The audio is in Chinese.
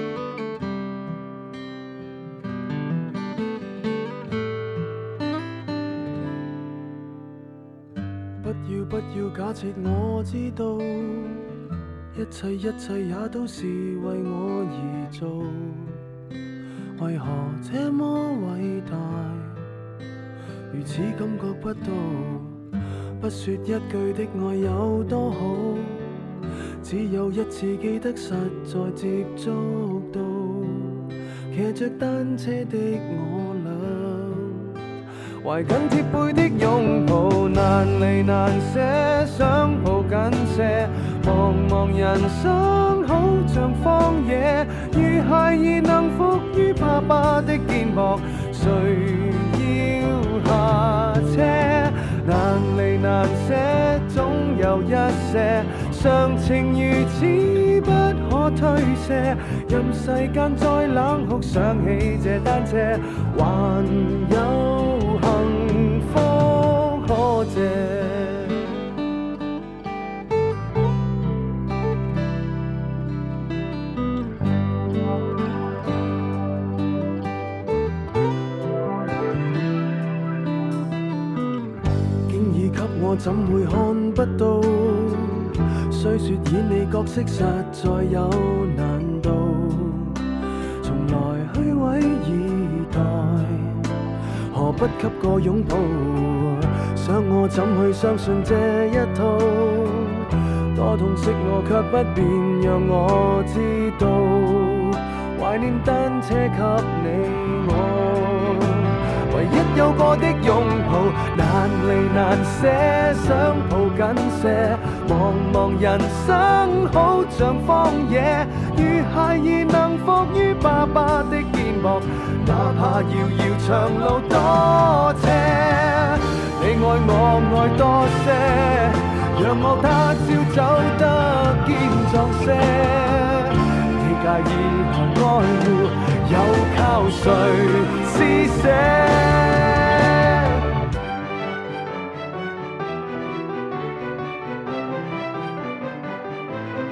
不要不要假設我知道，一切一切也都是為我而做。為何這麼偉大，如此感覺不到？不說一句的愛有多好，只有一次記得實在接觸到，騎着單車的我俩。懷緊貼背的擁抱，難離難捨，想抱緊些。茫茫人生好像荒野，如孩兒能伏於爸爸的肩膊，誰要下車？難離難捨，總有一些常情如此不可推卸。任世間再冷酷，想起這單車，還有。幸福可借。經已給我怎會看不到？雖說演你角色實在有難度，從來虛位以待。何不給個擁抱？想我怎去相信這一套？多痛惜我卻不變，讓我知道懷念單車給你我。唯一有過的擁抱，難離難捨，想抱緊些。茫茫人生好像荒野，如孩兒能伏於爸爸的肩膊，哪怕遙遙長路多斜，你愛我愛多些，讓我他朝走得健壯些。你介意和愛護，又靠誰施捨？